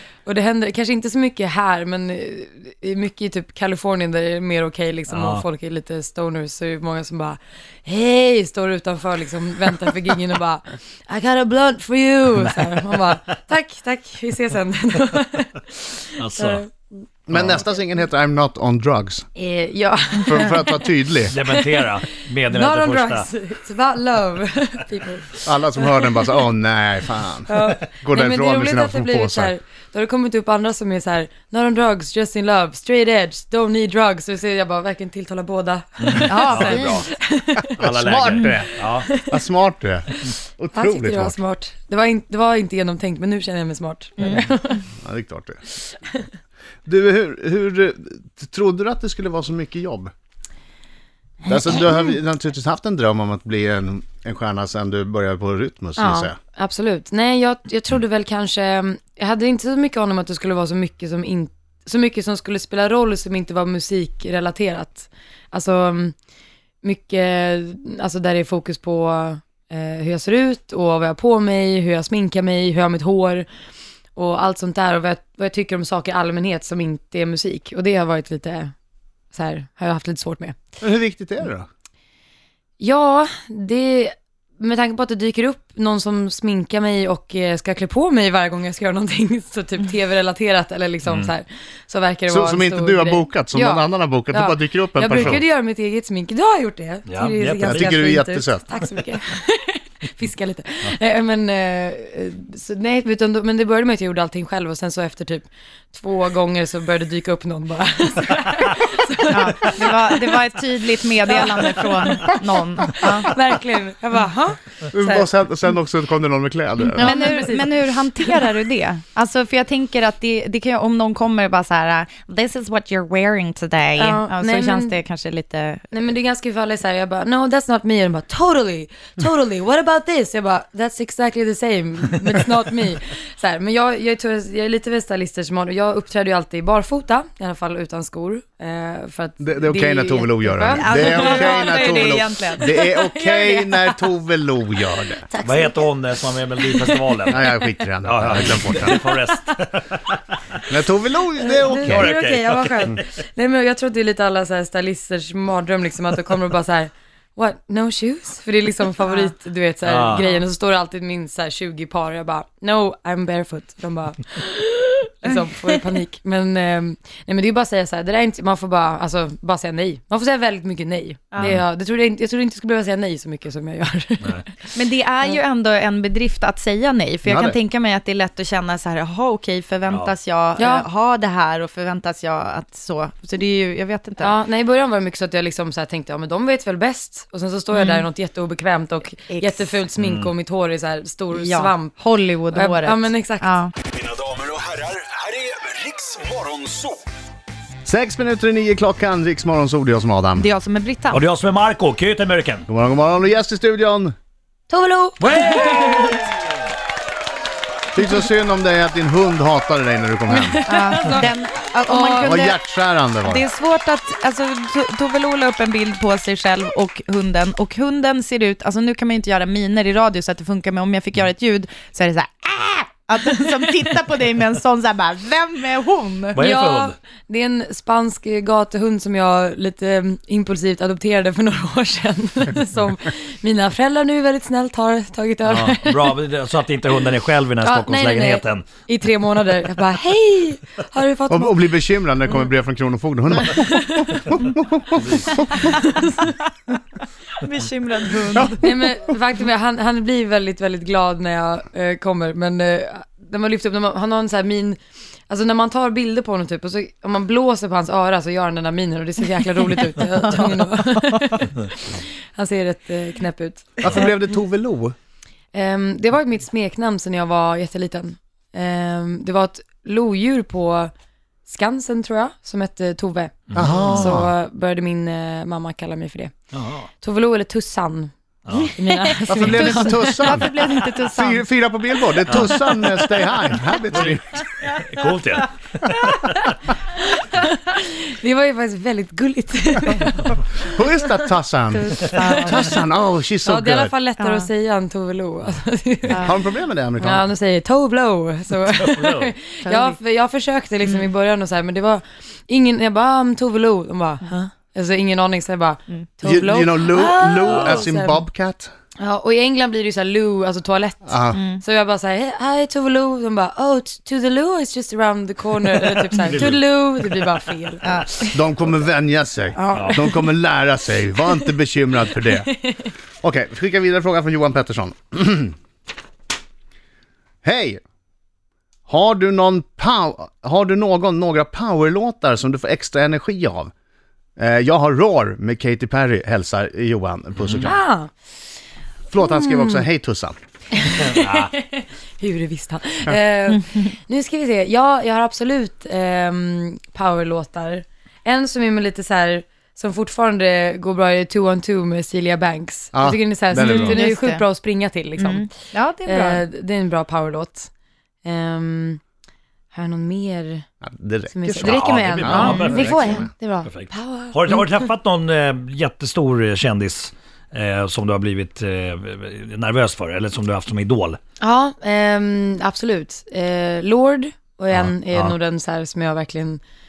Och det händer, kanske inte så mycket här, men eh, i- mycket i typ Kalifornien där det är mer okej liksom, Ja. och folk är lite stoners, så är det många som bara hej, står utanför liksom, väntar för giggen och bara I got a blunt for you. Så här, man bara tack, tack, vi ses sen. Alltså, Men nästa singel heter I'm not on drugs, Eh, ja, för, för att vara tydlig. dementera not meddelandet on första. drugs, it's about love, people. Alla som hör den bara så, åh nej, fan. Går Nej, men det därifrån är med roligt sina att det blivit så påsar. här, då har det kommit upp andra som är så här, not on drugs, just in love, straight edge, don't need drugs. Så jag bara, verkligen tilltala båda. Ja, Ja, det är bra. Alla Smart lägen. du är. Ja. Vad smart du är. Han tyckte Otroligt det var smart. smart. Det var, in, det var inte genomtänkt, men nu känner jag mig smart. Ja, det är klart det. Du, hur, hur, trodde du att det skulle vara så mycket jobb? Alltså, du har ju naturligtvis haft en dröm om att bli en, en stjärna sen du började på Rytmus, gissar jag. absolut. Nej, jag, jag trodde Mm. väl kanske, jag hade inte så mycket aning om att det skulle vara så mycket som in, så mycket som skulle spela roll som inte var musikrelaterat. Alltså, mm, mycket, alltså där det är fokus på eh, hur jag ser ut och vad jag har på mig, hur jag sminkar mig, hur jag har mitt hår och allt sånt där och vad jag, vad jag tycker om saker i allmänhet som inte är musik. Och det har varit lite, så här, har jag haft lite svårt med. Men hur viktigt är det då? Ja, det med tanke på att det dyker upp någon som sminkar mig och eh, ska klä på mig varje gång jag ska göra någonting, så typ tv-relaterat eller liksom så här, så verkar det Så, vara som en inte stor du har grej. bokat, som någon annan har bokat. Det bara dyker upp en jag person. Jag brukade göra mitt eget smink, idag har jag gjort det. Ja, Det är jättebra. ganska Jag tycker du är fint ut. jättesöt. Tack så mycket. Fiska lite. Nej, men, eh, så, nej, utan, då- men det började med att jag gjorde allting själv och sen så efter typ två gånger så började det dyka upp någon bara. Ja, det, var, det var ett tydligt meddelande från någon. Ja. Verkligen. Jag bara, ha? Och sen, och sen också kom det någon med kläder. Ja, Men, men hur, precis. men hur hanterar du det? Alltså, för jag tänker att det, det kan ju, om någon kommer och bara så här, this is what you're wearing today, Ja, ja, så nej, men- känns det kanske lite... Nej men det är ganska ifall så här, jag bara, no that's not me. Och de bara, totally, totally, what about this? Jag bara, that's exactly the same, but it's not me. Så här, men jag, jag, är tyvärr, jag är lite väl stylistisk och jag uppträder ju alltid barfota, i alla fall utan skor. Eh, för att Det, det är okej när Tove Lo gör det. jätteskönt. Det är okej Ja, det är när Tove Lo Det är okej när det egentligen. Tove Lo gör det. Vad heter hon eh, som var med i Melodifestivalen? Nej, jag skiter i henne. Ja, ja. Jag har glömt bort henne. Vi får rest. Men Tove Lo, det är okej. Det är okej, okej, ja, vad skönt. Nej men jag tror att det är lite alla så här stylisters mardröm liksom, att de kommer och bara så här, what, no shoes? För det är liksom favorit, du vet så här, Ah. grejen, och så står det alltid minst så här 20 par, jag bara, no, I'm barefoot. De bara, liksom får panik. Men, ehm, nej men det är bara att säga så här, det där är inte, man får bara, alltså, bara säga nej. Man får säga väldigt mycket nej. Det, jag, det trodde jag, inte- jag trodde inte jag skulle behöva säga nej så mycket som jag gör. Men det är ju ändå en bedrift att säga nej, för jag Ja, kan det. tänka mig att det är lätt att känna så här, jaha okej, förväntas jag Ja. eh, ha det här och förväntas jag att så, så det är ju, jag vet inte. Ja, nej, i början var det mycket så att jag liksom så här tänkte, ja men de vet väl bäst. Och sen så står jag där i något jätteobekvämt och Mm. Ex. jättefult Mm. smink och mitt hår är så här stor Ja, svamp. Hollywood-håret. Ja, men exakt. Ja. Mina damer och herrar, här är Riks Morgonzoo! Sex minuter i nio klockan, Riksmorgonzoo, det är jag som är Adam. Det är jag som är Britta. Och det är jag som är Marco, Kyytemyrken. God morgon, god morgon och gäst i studion. Tove Lo! Tyckte så synd om dig att din hund hatade dig när du kom hem. Ja, den, om man Det var kunde, hjärtskärande var det är det. svårt att, alltså To- Tove Lo la upp en bild på sig själv och hunden, och hunden ser ut, alltså nu kan man ju inte göra miner i radio så att det funkar, men om jag fick göra ett ljud så är det så här, ah! Att den som tittar på dig med en sån så här bara, vem är hon? Vad är det för Ja, hund? det är en spansk eh, gatuhund som jag lite eh, impulsivt adopterade för några år sedan. som mina föräldrar nu väldigt snällt har tagit över. Ja, bra, så att inte hunden är själv i den här Ja, nej, nej, nej. Stockholmslägenheten. I tre månader. Jag bara, hej! Har du fått Och, och mat? blir bekymrad när det kommer brev från Kronofogden. Hunden bara, Mm. Bekymrad hund. Nej men faktum är, han, han blir väldigt, väldigt glad när jag eh, kommer. Men eh, när man lyfter upp, när man, han har en sån här min, alltså när man tar bilder på honom typ, och så om man blåser på hans öra så gör han den där minen och det ser så jäkla roligt ut. Jag var tvungen att- han ser rätt eh, knäpp ut. varför blev det Tove Mm. Lo? Ehm, det var mitt smeknamn sedan jag var jätteliten. Ehm, det var ett lodjur på Skansen tror jag, som hette Tove. Ah. Så började min eh, mamma kalla mig för det. Jaha. Tove Lo eller Tussan. i Mina Varför blev det inte Tussan? Varför blev det inte Fyra, Tussan? Mm. fyra på Billboard, det är Tussan med Stay High. Habit Tree. Coolt ju. Det var ju faktiskt väldigt gulligt. Who is that Tussan? Tussan, oh she's so ja, det är i alla good. fall lättare Ja. att säga än Tove Lo. Alltså, Har de problem med det ja, amerikaner? de säger Tove Lo. Så. Lo. jag, jag försökte liksom i början och så här, men det var ingen, jag bara, ah, men Tove Lo. De bara, huh? Alltså ingen aning, så jag bara, Tove You, Lo. you know Lou, Ah! Lou as in Så här, Bobcat? Ja, och i England blir det ju så här Lou, alltså toalett. Ah. Så jag bara så här, "Hey, hi Tove Lo. De bara, oh, t- to the Lou is just around the corner. Eller typ så här, to the Lou. Det blir bara fel. De kommer vänja sig. Ja. De kommer lära sig. Var inte bekymrad för det. Okej, skicka vidare frågan från Johan Pettersson. Hej! Har du, någon pow- har du någon, några powerlåtar som du får extra energi av? Eh, jag har Roar med Katy Perry, hälsar Johan. Puss och kram. Ah, Förlåt, han skrev också Hej Tussan. hur visste han? Eh, Mm. nu ska vi se. Ja, jag har absolut ehm, powerlåtar. En som är med lite så här, som fortfarande går bra är Two on Two med Celia Banks. Ah, jag tycker den är så här, den är den bra. är, ju Just sjukt det. bra att springa till liksom. Ja, det är Eh, det är en bra powerlåt. Um, har jag någon mer? Ja, det Som räcker är så. så. Det räcker Ja, med det en. blir bra. Ja, Ja, perfekt. Ni får en, det är bra. Perfekt. Power. Har, har du träffat någon eh, jättestor eh, kändis eh, som du har blivit eh, nervös för eller som du har haft som idol? Ja, ehm, absolut. Eh, Lord och en är ja. nog den så här, som jag verkligen